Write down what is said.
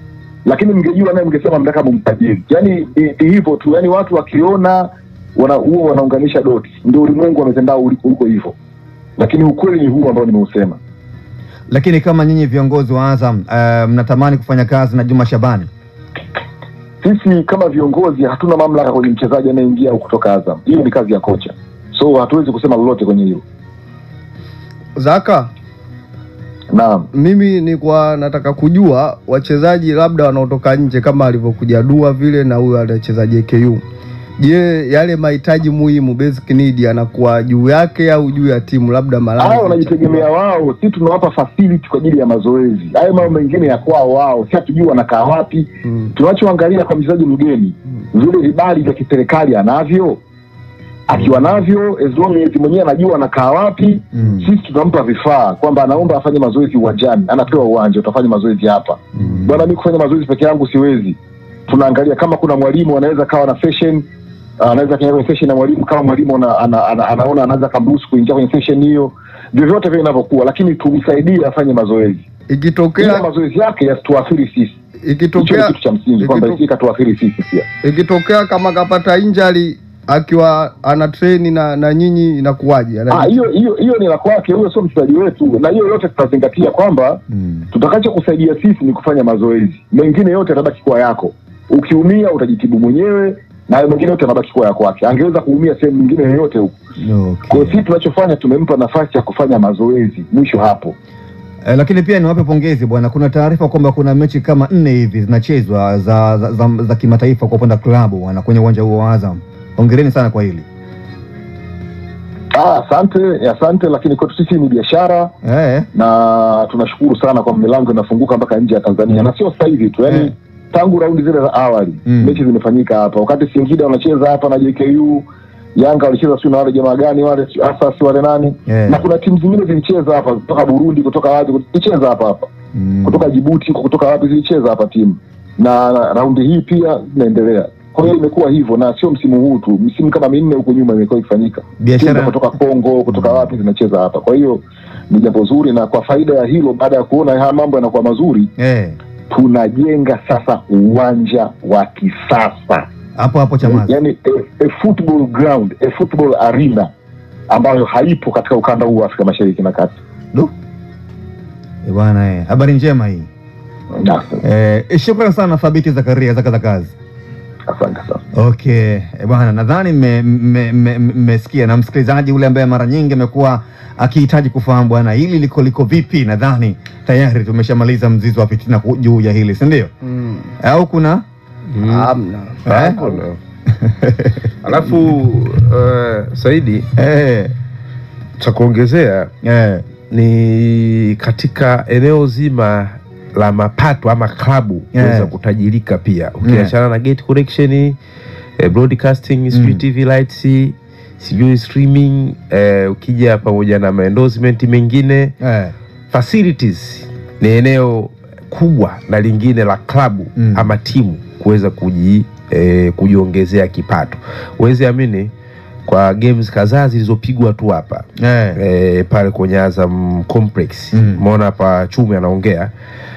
Lakini mngejua naye mngesema mtaka mumsajili. Yaani ni ni hivyo tu. Yaani watu wakiona wana huwa wanaunganisha doti. Ndio ulimwengu wametendao huko hivyo. Lakini ukweli ni huu ambao nimeusema. Lakini kama nyinyi viongozi wa Azam uh, mnatamani kufanya kazi na Juma Shabani, sisi kama viongozi hatuna mamlaka kwenye mchezaji anayeingia au kutoka azam. Hiyo ni kazi ya kocha. So hatuwezi kusema lolote kwenye hilo. Zaka, naam. Mimi ni kwa nataka kujua wachezaji labda wanaotoka nje kama alivyokuja Dua vile na huyo alichezaje JKU. Je, yale mahitaji muhimu basic need yanakuwa juu yake au juu ya timu labda hao malazi? wanajitegemea wao. Si tunawapa facility kwa ajili ya mazoezi. Hayo mambo mengine ya kwao wao. Si hatujui wanakaa wapi. Mm. tunachoangalia kwa mchezaji mgeni vile vibali vya kiserikali anavyo. Akiwa navyo as long as mwenyewe anajua anakaa wapi Mm. sisi tunampa vifaa kwamba anaomba afanye mazoezi uwanjani. Anapewa uwanja utafanya mazoezi hapa. Mm. bwana mi kufanya mazoezi peke yangu siwezi. Tunaangalia kama kuna mwalimu anaweza kawa na session anaweza kaingia kwenye session na mwalimu kama mwalimu ana, ana, ana, anaona anaweza kamruhusu kuingia kwenye session hiyo vyovyote vile inavyokuwa lakini tumsaidie afanye mazoezi Ikitokea mazoezi yake yasituathiri sisi ikitokea kitu cha msingi kwamba ikatuathiri sisi pia ikitokea kama kapata injury akiwa ana treni na, na nyinyi inakuwaje? Ah, hiyo hiyo hiyo ni la kwake, huyo sio mchezaji wetu, na hiyo yote tutazingatia kwamba Mm. tutakachokusaidia sisi ni kufanya mazoezi, mengine yote yatabaki kuwa yako. Ukiumia utajitibu mwenyewe, na mengine yote anabaki kwa ya kwake. Angeweza kuumia sehemu nyingine yoyote huko. Okay. Kwa hiyo sisi tunachofanya, tumempa nafasi ya kufanya mazoezi, mwisho hapo. Eh, lakini pia niwape pongezi bwana, kuna taarifa kwamba kuna mechi kama nne hivi zinachezwa za, za, za, za kimataifa kwa upande wa klabu bwana kwenye uwanja huo wa Azam. Hongereni sana kwa hili. Ah, asante asante, lakini kwetu sisi ni biashara Eh, na tunashukuru sana kwa milango inafunguka mpaka nje ya Tanzania, na sio sasa hivi tu, yani Eh. Tangu raundi zile za awali Mm. mechi zimefanyika hapa, wakati Singida wanacheza hapa na JKU, Yanga walicheza siu na wale jamaa gani wale Asas wale nani yeah. na kuna timu zingine zilicheza hapa kutoka Burundi, kutoka wapi, zilicheza hapa hapa mm. kutoka Jibuti huko, kutoka wapi, zilicheza hapa timu, na raundi hii pia inaendelea. Kwa hiyo imekuwa hivyo, na sio msimu huu tu, msimu kama minne huko nyuma imekuwa ikifanyika Biashara- kutoka Kongo, kutoka wapi zinacheza hapa. Kwa hiyo ni jambo zuri, na kwa faida ya hilo, baada ya kuona haya mambo yanakuwa mazuri, Eh, tunajenga sasa uwanja wa kisasa, hapo hapo Chamazi. yani a, a football ground, a football arena ambayo haipo katika ukanda huu wa Afrika Mashariki na Kati. Ndo Eh, bwana eh, habari njema hii. Na- Eh, shukrani sana Thabiti Zakaria zaka za kazi. Asante sana. Okay, eh, bwana nadhani mmesikia me, me, na msikilizaji ule ambaye mara nyingi amekuwa akihitaji kufahamu bwana hili liko liko vipi, nadhani tayari tumeshamaliza mzizi wa fitina juu ya hili, si ndio? Mm. Au kuna mm. amna eh? Alafu uh, Saidi, Eh, cha kuongezea eh, ni katika eneo zima la mapato ama klabu Yeah. kuweza kutajirika pia ukiachana yeah. na gate collection eh, broadcasting street Mm. tv lights sijui streaming eh, ukija pamoja na maendorsement mengine yeah. facilities ni eneo kubwa na lingine la klabu Mm. ama timu kuweza kuji, eh, kujiongezea kipato huwezi amini kwa games kadhaa zilizopigwa tu hapa yeah. eh, pale kwenye Azam Complex Mm. umeona hapa Chumi anaongea